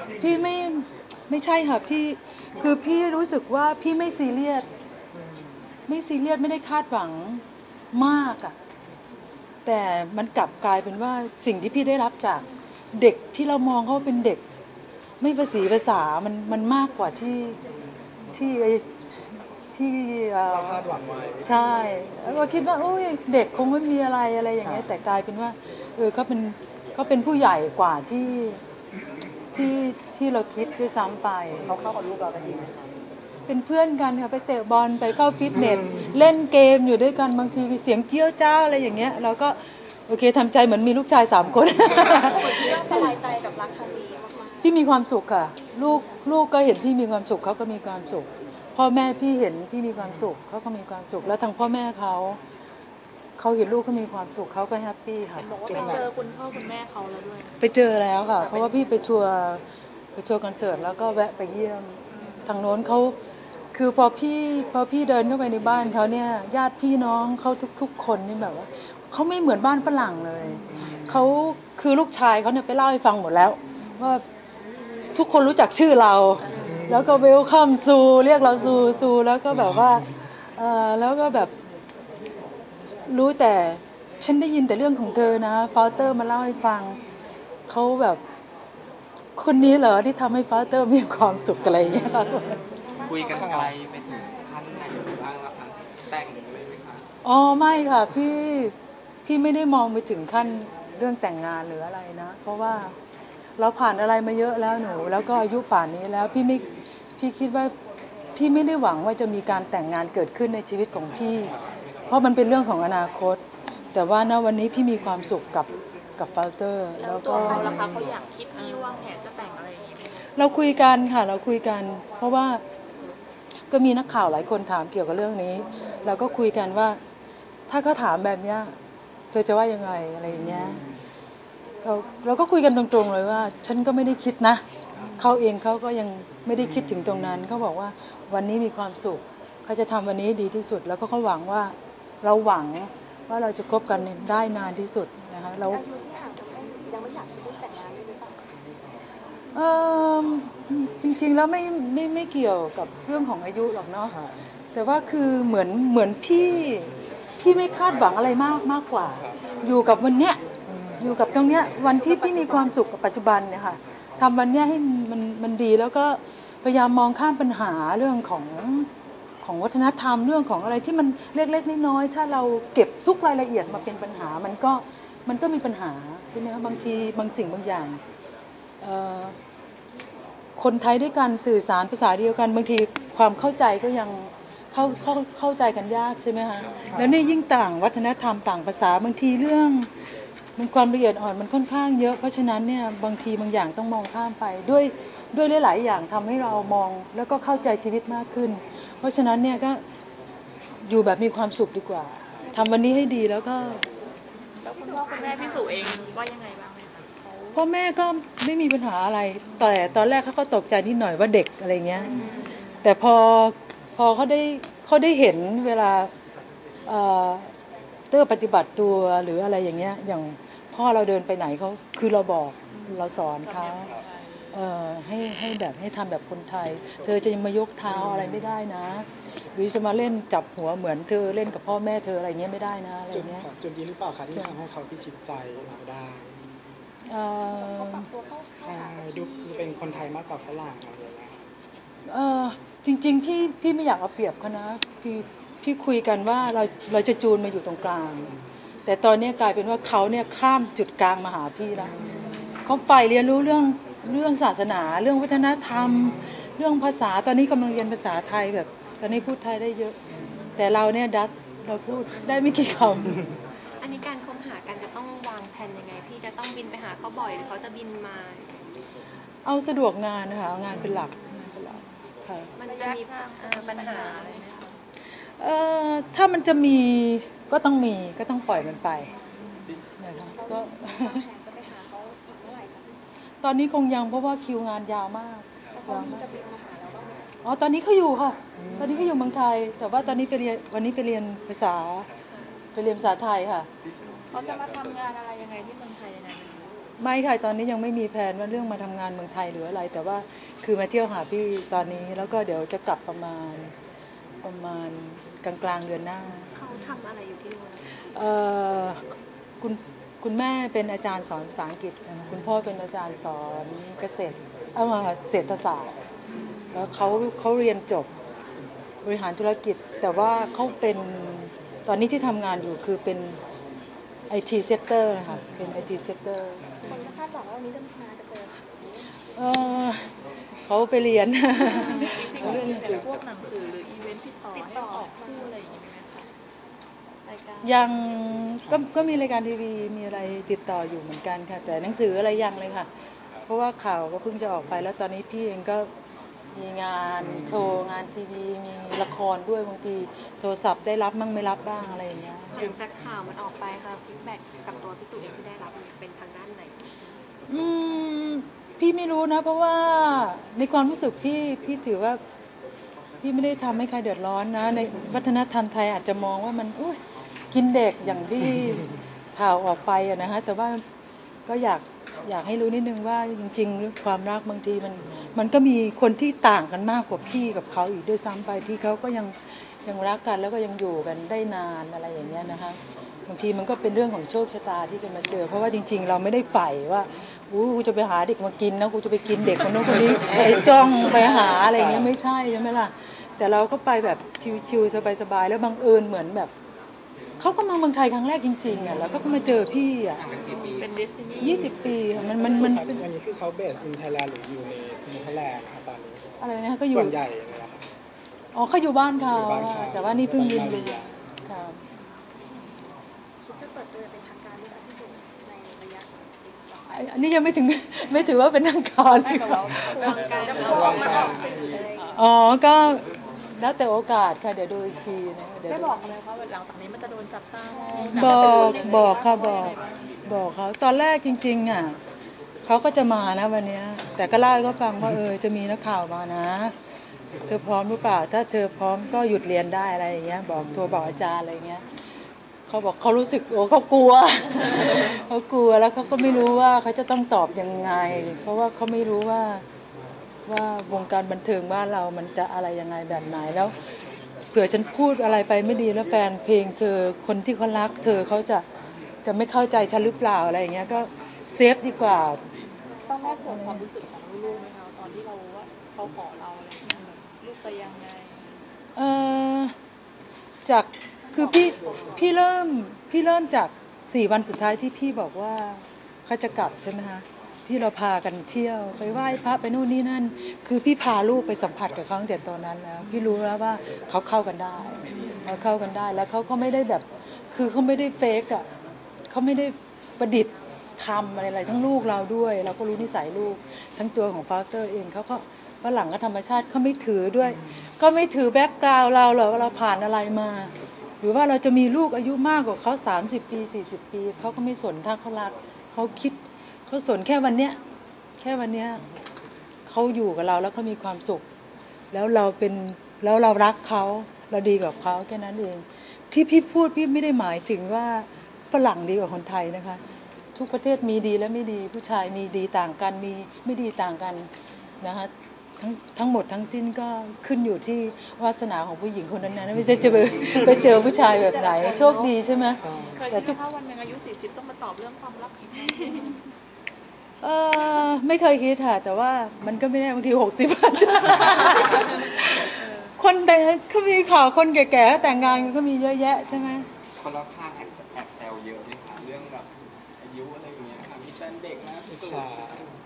พี่ไม่ไม่ใช่ค่ะพี่คือพี่รู้สึกว่าพี่ไม่ซีเรียสไม่ซีเรียสไม่ได้คาดหวังมากอะ แต่มันกลับกลายเป็นว่าสิ่งที่พี่ได้รับจากเด็กที่เรามองเขาว่าเป็นเด็ก ไม่ภาษีภาษามันมันมากกว่าที่ที่ไอที่เอ่อเราคาดหวังไว้ใช่แล้วก็คิดว่าโอ้ยเด็กคงไม่มีอะไรอะไรอย่างเงี้ยแต่กลายเป็นว่าเออเขาเป็นเขาเป็นผู้ใหญ่กว่าที่ที่ที่เราคิดด้วยซ้ำไป เขาเข้ากับลูกเรากันดี เป็นเพื่อนกันค่ะไปเตะบอลไปเข้าฟิตเนสเล่นเกมอยู่ด้วยกันบางทีเสียงเจี้ยวจ้าวอะไรอย่างเงี้ยเราก็โอเคทำใจเหมือนมีลูกชายสามคนสบายใจกับรักครั้งนี้มากพี่มีความสุขค่ะ ลูกลูกก็เห็นพี่มีความสุขเขาก็มีความสุข พ่อแม่พี่เห็นพี่มีความสุขเขาก็มีความสุข แล้วทางพ่อแม่เขาเขาเห็นลูกเขามีความสุขเขาก็แฮปปี้ค่ะเห็นบอกว่าไปเจอคุณพ่อคุณแม่เขาแล้วด้วยไปเจอแล้วค่ะ เพราะว่าพี่ไปทัวร์ไปทัวร์คอนเสิร์ตแล้วก็แวะไปเยี่ยม ทางโน้นเขา คือพอพี่พอพี่เดินเข้าไปในบ้านเขาเนี่ยญาติพี่น้องเขาทุกๆ คนนี่แบบว่าเขาไม่เหมือนบ้านฝรั่งเลยเขาคือลูกชายเขาเนี่ยไปเล่าให้ฟังหมดแล้ว ว่าทุกคนรู้จักชื่อเรา แล้วก็เวลคัมซูเรียกเราซูซูแล้วก็แบบว่าเออแล้วก็แบบรู้แต่ฉันได้ยินแต่เรื่องของเธอนะฟาเตอร์มาเล่าให้ฟังเขาแบบ คนนี้เหรอที่ทำให้ฟาเตอร์มีความสุขอะไรอย่างเงี้ยค่ะ คุยกันไกลไปถึงขั้นไหนบ้างแล้วคะแต่งเลยไหมคะอ๋อไม่ค่ะพี่พี่ไม่ได้มองไปถึงขั้นเรื่องแต่งงานหรืออะไรนะ เพราะว่าเราผ่านอะไรมาเยอะแล้วหนู แล้วก็อายุป่านนี้แล้วพี่ไม่พี่คิดว่าพี่ไม่ได้หวังว่าจะมีการแต่งงานเกิดขึ้นในชีวิตของพี่ เพราะมันเป็นเรื่องของอนาคต แต่ว่าณวันนี้พี่มีความสุขกับกับฟาเตอร์ แล้แล้ววตัวก็เขาล่ะคะเขาอยากคิดมีวางแผนจะแต่งอะไรอย่างงี้ไหมคะเราคุยกันค่ะเราคุยกัน เพราะว่า ก็มีนักข่าวหลายคนถามเกี่ยวกับเรื่องนี้ เราก็คุยกันว่า ถ้าเขาถามแบบเนี้ยเธอจะว่ายังไงอะไรอย่างเงี้ยเราเราก็คุยกันตรงๆเลยว่า ฉันก็ไม่ได้คิดนะเขาเองเขาก็ยังไม่ได้คิดถึงตรงนั้นเขาบอกว่าวันนี้มีความสุขเขาจะทำวันนี้ดีที่สุด แล้วก็เขาหวังว่าเราหวังว่าเราจะคบกันได้นานที่สุดนะคะเรา เอ่อจริงๆแล้วไม่ไม่ไม่เกี่ยวกับเรื่องของอายุหรอกเนาะแต่ว่าคือเหมือนเหมือนพี่พี่ไม่คาดหวังอะไรมากมากกว่า อยู่กับวันเนี้ยอยู่กับตรงเนี้ยวันที่พี่มีความสุขกับปัจจุบันเนี่ยค่ะทำวันเนี้ยให้มันมันดีแล้วก็พยายามมองข้ามปัญหาเรื่องของของวัฒนธรรมเรื่องของอะไรที่มันเล็กๆน้อยๆถ้าเราเก็บทุกรายละเอียดมาเป็นปัญหามันก็มันก็มีปัญหาใช่ไหมคะบางทีบางสิ่งบางอย่างเอ่อ คนไทยด้วยกันสื่อสารภาษาเดียวกันบางทีความเข้าใจก็ยังเข้าเข้าเข้าใจกันยากใช่ไหมคะแล้วนี่ยิ่งต่างวัฒนธรรมต่างภาษาบางทีเรื่อง มันความละเอียดอ่อนมันค่อนข้างเยอะเพราะฉะนั้นเนี่ยบางทีบางอย่างต้องมองข้ามไปด้วยด้วยหลาย ๆ อย่างทำให้เรามองแล้วก็เข้าใจชีวิตมากขึ้น เพราะฉะนั้นเนี่ยก็อยู่แบบมีความสุขดีกว่าทำวันนี้ให้ดีแล้วก็แล้วคุณพ่อคุณแม่พี่สุเองว่ายังไงบ้างไหมคะเขา พ่อแม่ก็ไม่มีปัญหาอะไร แต่ตอนแรกเขาก็ตกใจนิดหน่อยว่าเด็กอะไรเงี้ย แต่พอพอเขาได้เขาได้เห็นเวลาเอ่อเตอร์ปฏิบัติตัวหรืออะไรอย่างเงี้ย อย่างพ่อเราเดินไปไหนเขาคือเราบอกเราสอนเขาเออให้ให้แบบให้ทำแบบคนไทย เธอจะมายกเท้าอะไรไม่ได้นะหรือจะมาเล่นจับหัวเหมือนเธอเล่นกับพ่อแม่เธออะไรเงี้ยไม่ได้นะอะไรจุดเงี้ยครับจุดนี้หรือเปล่าคะที่ทำให้เขาพิชิตใจเราได้ เอ่อปรับตัวเข้าเข้าใช่หากันดูเป็นคนไทยมากกว่าฝรั่งอะไรอย่างเงี้ยครับเออจริง ๆ พี่พี่ไม่อยากเอาเปรียบเขานะพี่พี่คุยกันว่าเราเราจะจูนมาอยู่ตรงกลาง แต่ตอนนี้กลายเป็นว่าเขาเนี่ยข้ามจุดกลางมาหาพี่แล้วเขาใฝ่เรียนรู้เรื่องเรื่องศาสนา เรื่องวัฒนธรรม เรื่องภาษาตอนนี้กำลังเรียนภาษาไทยแบบ ตอนนี้พูดไทยได้เยอะ แต่เราเนี่ยดัชเราพูดได้ไม่กี่คอั บินไปหาเขาบ่อยหรือเขาจะบินมาำเอาสะดวกงานนะคะเอางานเป็นหลักงานเป็นหลักค่ะมันจะมีเอ่อปัญหาอะไรไหมคะเอ่อถ้ามันจะมีก็ต้องมีก็ต้องปล่อยมันไปนะคะก็ แผนจะไปหาเขาอีกเมื่อไหร่คะตอนนี้คงยังเพราะว่าคิวงานยาวมากแล้วเขายาวมีมาก จะบินมาหาเราบ้างไหมคะอ๋อ ตอนนี้เขาอยู่ค่ะ ตอนนี้เขาอยู่เมืองไทย แต่ว่าตอนนี้ไปเรียน วันนี้ไปเรียนภาษา ไปเรียนภาษาไทยค่ะ เขาจะมาทำงานอะไรยังไงที่เมืองไทยยังไงไหมคะไม่ค่ะตอนนี้ยังไม่มีแผนว่าเรื่องมาทำงานเมืองไทยหรืออะไร แต่ว่าคือมาเที่ยวหาพี่ตอนนี้แล้วก็เดี๋ยวจะกลับประมาณประมาณกลางกลางๆเดือนหน้าเขาทำอะไรอยู่ที่นู่นเอ่อคุณคุณแม่เป็นอาจารย์สอนภาษาอังกฤษนะคะคุณพ่อเป็นอาจารย์สอนเกษตรเอามาเศรษฐศาสตร์ แล้วเขาเขาเรียนจบบริหารธุรกิจ แต่ว่าเขาเป็น ตอนนี้ที่ทำงานอยู่คือเป็น IT sector นะคะเป็น IT sector คนก็คาดหวังว่าวันนี้จะมาจะเจอค่ะเอ่อเขาไปเรียน จริงๆมีแต่พวกหนังสือหรืออีเวนต์ที่ต่อให้ออกคู่อะไรอย่างนี้ไหมคะรายการยังก็ก็มีรายการทีวีมีอะไรติดต่ออยู่เหมือนกันค่ะ แต่หนังสืออะไรยังเลยค่ะ เพราะว่าข่าวก็เพิ่งจะออกไปแล้วตอนนี้พี่เองก็ มีงานโชว์งานทีวี มีละครด้วยบางทีโทรศัพท์ได้รับมั่งไม่รับบ้างอะไรอย่างเงี้ย หลังจากข่าวมันออกไปค่ะฟีดแบ็กกับตัวพี่ตู่เองที่ได้รับเนี่ยเป็นทางด้านไหน อืมพี่ไม่รู้นะ เพราะว่าในความรู้สึกพี่พี่ถือว่า พี่ไม่ได้ทำให้ใครเดือดร้อนนะ ในวัฒนธรรมไทยอาจจะมองว่ามันอุ๊ยกินเด็กอย่างที่ข่าวออกไปอะนะคะแต่ว่าก็อยาก อยากให้รู้นิดนึงว่าจริงๆเรื่องความรักบางทีมันมันก็มีคนที่ต่างกันมากกว่าพี่กับเขาอีกด้วยซ้ำไปที่เขาก็ยังยังรักกันแล้วก็ยังอยู่กันได้นานอะไรอย่างเงี้ยนะคะบางทีมันก็เป็นเรื่องของโชคชะตาที่จะมาเจอ เพราะว่าจริง ๆ เราไม่ได้ใฝ่ว่าอู้กูจะไปหาเด็กมากินนะกูจะไปกินเด็กคนนู้นคนนี้ไปจ้องไปหาอะไรเงี้ยไม่ใช่ใช่ไหมล่ะแต่เราก็ไปแบบชิวๆสบายๆแล้วบังเอิญเหมือนแบบเขาก็มาเมืองไทยครั้งแรกจริงๆอะแล้วก็มาเจอพี่อะ ห่างกันกี่ปีเป็นเดสตินียี่สิบปีค่ะมันมันมันครับเป็นวันนี้คือเขาเบสอินไทยแลนด์หรืออยู่ในเนเธอร์แลนด์นะครับตอนนี้อะไรนะก็อยู่ส่วนใหญ่เลยนะครับ อ๋อเขาอยู่บ้านเขาอยู่บ้านเขาแต่ว่านี่เพิ่งตอนยินมาเรีดียค่ะคิดจะเปิดตัวเป็นทางการด้วยค่ะพี่ตู่ในระยะอีกสองอันอันนี้ยังไม่ถึงไม่ถือว่าเป็นทางการให้กับเราวางการวางการอ๋อก็แล้วแต่โอกาสค่ะเดี๋ยวดูอีกทีนะเดี๋ยวได้ดูบอกเลยว่าหลังจากนี้มันจะโดนจับตามองบอกบอกค่ะบอก บอกเขาตอนแรกจริง ๆ อะเขาก็จะมานะวันเนี้ย แต่ก็เล่าให้เขาฟังว่าเออจะมีนักข่าวมานะ เธอพร้อมหรือเปล่า ถ้าเธอพร้อมก็หยุดเรียนได้อะไรอย่างเงี้ย บอกโทรบอกอาจารย์อะไรเงี้ยเขาบอกเขารู้สึกโอ้เขากลัวเขากลัวแล้วเขาก็ไม่รู้ว่าเขาจะต้องตอบยังไง เพราะว่าเขาไม่รู้ว่าว่าวงการบันเทิงบ้านเรามันจะอะไรยังไงแบบไหนแล้วเผื่อฉันพูดอะไรไปไม่ดีแล้วแฟนเพลงเธอคนที่เขารักเธอเขาจะ จะไม่เข้าใจฉันหรือเปล่าอะไรอย่างเงี้ยก็เซฟดีกว่า ต้องแลกเปลี่ยนความรู้สึกของลูกๆไหมคะตอนที่เรารู้ว่าเขาขอเราอะไรอย่างเงี้ยแบบลูกจะยังไงเออจากคือพี่พี่เริ่มพี่เริ่มจากสี่วันสุดท้ายที่พี่บอกว่าเขาจะกลับใช่ไหมคะที่เราพากันเที่ยวไปไหว้พระไปนู่นนี่นั่น คือพี่พาลูกไปสัมผัสกับเขาตั้งแต่ตอนนั้นแล้วพี่รู้แล้วว่าเขาเข้ากันได้เขาเข้ากันได้แล้วเขาก็ไม่ได้แบบ คือเขาไม่ได้เฟกอะ เขาไม่ได้ประดิษฐ์ทำอะไรๆทั้งลูกเราด้วย เราก็รู้นิสัยลูก ทั้งตัวของฟาสเตอร์เองเขาก็ฝรั่งก็ธรรมชาติเขาไม่ถือด้วย ก็ไม่ถือแบ็กกราวเราหรอกว่าเราผ่านอะไรมา หรือว่าเราจะมีลูกอายุมากกว่าเขา 30 ปี 40 ปี เขาก็ไม่สนถ้าเขารักเขาคิดเขาสนแค่วันเนี้ยแค่วันเนี้ยเขาอยู่กับเราแล้วเขามีความสุข แล้วเราเป็นแล้วเรารักเขาเราดีกับเขาแค่นั้นเอง ที่พี่พูดพี่ไม่ได้หมายถึงว่า ฝรั่งดีกว่าคนไทยนะคะ ทุกประเทศมีดีและไม่ดี ผู้ชายมีดีต่างกันมีไม่ดีต่างกันนะคะทั้งทั้งหมดทั้งสิ้นก็ขึ้นอยู่ที่วาสนาของผู้หญิงคนนั้นนะไม่ใช่จะไปไปเจอผู้ชายแบบไหน โชคดีใช่ไหมเคยแต่คิดทุไหกมว่าวันหนึ่งอายุ40ต้องมาตอบเรื่องความรักอีกไหมเออไม่เคยคิดค่ะ แต่ว่ามันก็ไม่แน่บางทีหกสิบอาจจะคนแต่ก็มีข่าวคนแก่ๆแต่งงานก็มีเยอะแยะใช่ไหมคนรอบข้าง